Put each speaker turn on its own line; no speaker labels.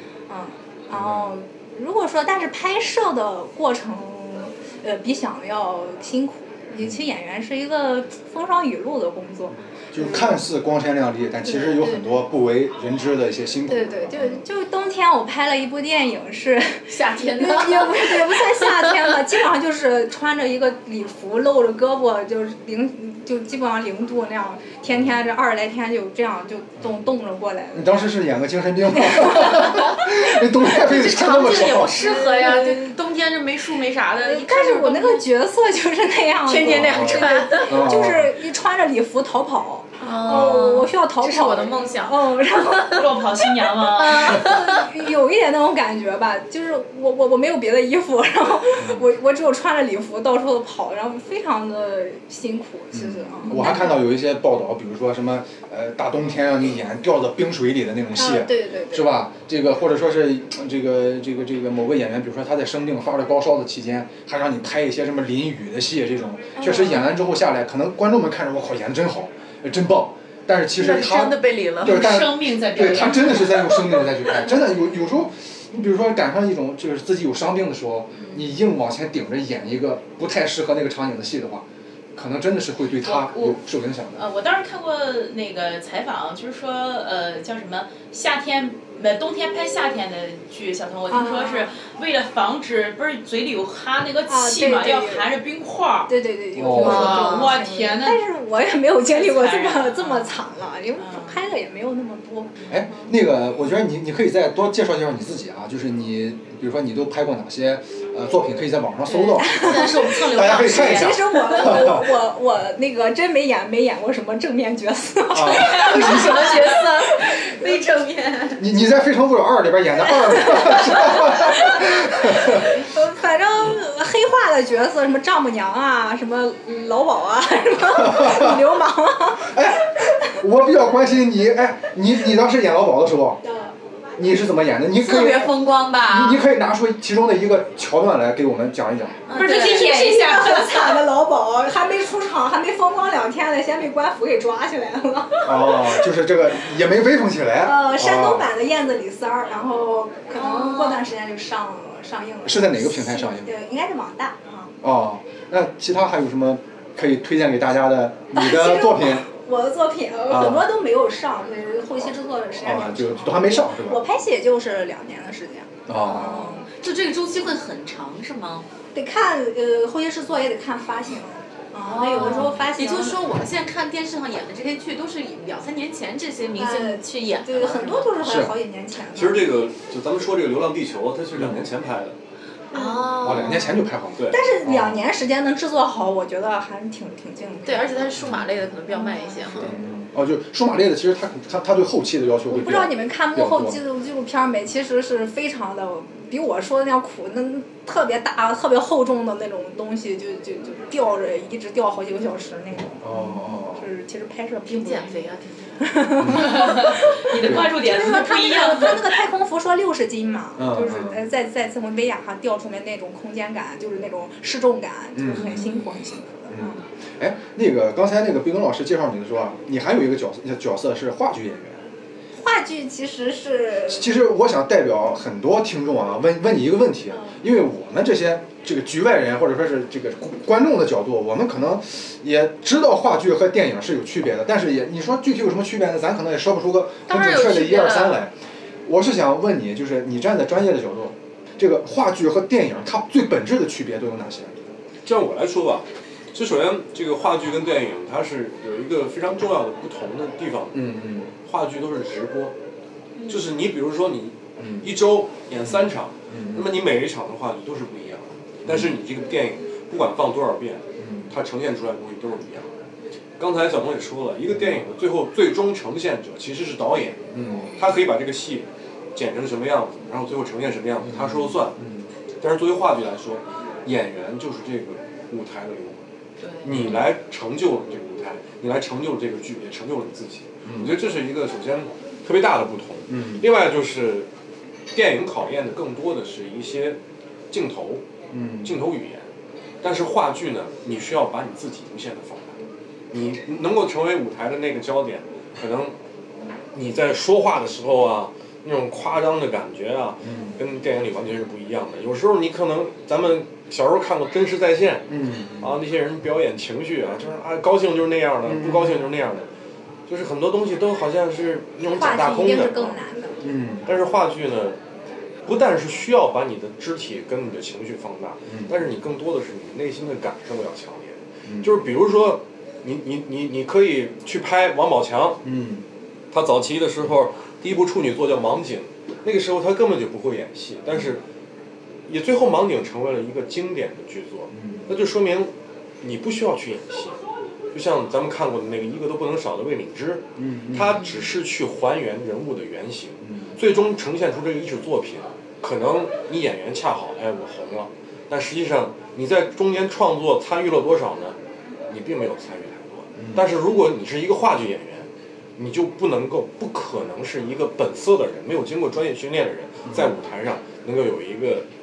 嗯，然后如果说但是拍摄的过程。呃，比想的要辛苦。尤其演员是一个风霜雨露的工作，
就是看似光鲜亮丽，但其实有很多不为人知的一些辛苦。
对对，就就冬天我拍了一部电影是，
夏天
也
的，
也不是也不算夏天吧，基本上就是穿着一个礼服，露着胳膊，就是零就基本上零度那样，天天这二十来天就这样就冻冻着过来的。
你当时是演个精神病 吗？那冬天非得
这
穿那
场
么
景也不
少，
适合呀，
对
这冬天这没树没啥的，一看
但是
就
我那个角色就是那样的，
天天那样穿，
嗯
就是一穿着礼服逃跑。
哦
我需要逃跑。
这是我的梦想
哦， 然后
嗯落跑新
嗯
娘吗？
有一点那种感觉吧，就是我我我没有别的衣服， 然后我我只有穿着礼服到处跑，然后非常的辛苦，其实啊。
我还看到有一些报道，比如说什么呃大冬天让你演掉到冰水里的那种戏，
啊，对对对。
是吧？这个或者说是呃这个这个这个某个演员，比如说他在生病发着高烧的期间，还让你拍一些什么淋雨的戏，这种
嗯
确实演完之后下来，可能观众们看着我靠演得真好，呃真棒，但是其实
那
他
真的被淋了。
对，但是
生命在表
对他
演。
真的是在用生命再去拍，真的有有时候，你比如说赶上一种就是自己有伤病的时候，你硬往前顶着演一个不太适合那个场景的戏的话，可能真的是会对他
我
有受影响的。
呃，我当时看过那个采访，就是说，呃，叫什么夏天，呃，冬天拍夏天的剧，小童，我听说是为了防止，不是嘴里有哈那个气嘛，
啊啊对对
要
对
含着冰块儿。
对对对，有有
哦
有这
哇
种
我
情
天
节
呐
但是我也没有经历过这
太残忍
么
了嗯
这么惨了，因为拍的也没有那么多。
哎，那个我觉得你你可以再多介绍介绍你自己啊，就是你比如说你都拍过哪些呃作品，可以在网上搜到，
现在是我 们蹭流
大家
量
可以
时
看一
间
下
其。实我我我我那个真没演没演过什么正面角色，
啊，
是什么角 色？非正面。
你你在《非诚勿扰二》里边演的二，
呃反正黑化的角色什么丈母娘啊，什么老鸨啊，什么流氓啊，
我比较关心你，哎，你你当时演老鸨的时候，你是怎么演的？你可
特
以
别风光吧
啊
你？你可以拿出其中的一个桥段来给我们讲一讲。
不是，
嗯对
这
也
演
是
一
一个
下。
很惨的老鸨，还没出场，还没风光两天呢，先被官府给抓起来了。
哦， 就是这个也没威风起来。
呃，山东
哦
版的《燕子李三儿》，然后可能过段时间就上上映了。
是在哪个平台上映
对，应该是网大啊。
哦，那其他还有什么可以推荐给大家 的？你
其
的
实
作品
我的作品呃
啊
很多都没有上，就是后期制作时间比
啊
较，
就
长。
都还没上是
我
吧？
拍戏也就是两年的时间。嗯
哦，
就这个周期会很长是吗？
得看呃后期制作也得看发行，啊，那有的时候发行，
哦也就是说，我们现在看电视上演的这些剧，都是两三年前这些明
呃
星去演的，
对很多都是
是
好好几年前的。
其实这个就咱们说这个《流浪地球》，它是两年前拍的，
哦
哦，两年前就拍好了。
对。
但是两年时间能制作好，我觉得还是挺挺敬业。
对，而且它是数码类的，可能比较慢一些哈。
嗯哦，就数码类的，其实他他他对后期的要求会比较。
不知道你们看幕
比
后
较多
纪录纪录片没？其实是非常的，比我说的那要苦，那特别大、特别厚重的那种东西，就就就吊着，一直吊好几个小时那种。
哦哦
就是其实拍摄
挺
并不
减肥啊，挺减肥。
你的关注点
就是说
怎么
他
不
那
一样
个他那个太空服说六十斤嘛，
嗯
就是
嗯
呃在在从威亚上掉出来那种空间感，就是那种失重感，就是很辛苦很辛苦的。
嗯，哎，那个刚才那个毕庚老师介绍你的时候啊，你还有一个角色角色是话剧演员。
话剧其实是
其实我想代表很多听众啊，问问你一个问题，因为我们这些这个局外人或者说是这个观众的角度，我们可能也知道话剧和电影是有区别的，但是也你说具体有什么区别呢？咱可能也说不出个很准确的一二三来。我是想问你，就是你站在专业的角度，这个话剧和电影它最本质的区别都有哪些？
这样我来说吧，就首先这个话剧跟电影它是有一个非常重要的不同的地方，
嗯嗯
话剧都是直播，就是你比如说你
嗯
一周演三场，
嗯
那么你每一场的话剧都是不一样的，但是你这个电影不管放多少遍，
嗯
它呈现出来的东西都是不一样的。刚才小萌也说了，一个电影的最后最终呈现者其实是导演，
嗯
他可以把这个戏剪成什么样子，然后最后呈现什么样子，他说了算。
嗯
但是作为话剧来说，演员就是这个舞台的灵魂，
对，
你来成就了这个舞台，你来成就了这个剧，也成就了你自己。我觉得这是一个首先特别大的不同。
嗯
另外就是电影考验的更多的是一些镜头、
嗯
镜头语言，但是话剧呢，你需要把你自己无限的放大，你能够成为舞台的那个焦点，可能你在说话的时候啊，那种夸张的感觉啊，
嗯
跟电影里完全是不一样的。有时候你可能咱们小时候看过真实再现，
嗯，
啊，那些人表演情绪啊，就是啊，高兴就是那样的，
嗯
不高兴就是那样的，就是很多东西都好像是那种假大
话剧一
空
定
的
是。更难的。
嗯，
但是话剧呢，不但是需要把你的肢体跟你的情绪放大，
嗯
但是你更多的是你内心的感受要强烈。
嗯
就是比如说，你你你你可以去拍王宝强，
嗯
他早期的时候第一部处女作叫《盲井》，那个时候他根本就不会演戏，但是也最后《盲井》成为了一个经典的剧作。那就说明你不需要去演戏，就像咱们看过的那个《一个都不能少的魏敏芝》，
嗯，
他只是去还原人物的原型，
嗯
最终呈现出这个艺术作品。可能你演员恰好，哎，我红了，但实际上你在中间创作参与了多少呢？你并没有参与太多。
嗯
但是如果你是一个话剧演员，你就不能够，不可能是一个本色的人，没有经过专业训练的人，
嗯
在舞台上能够有一个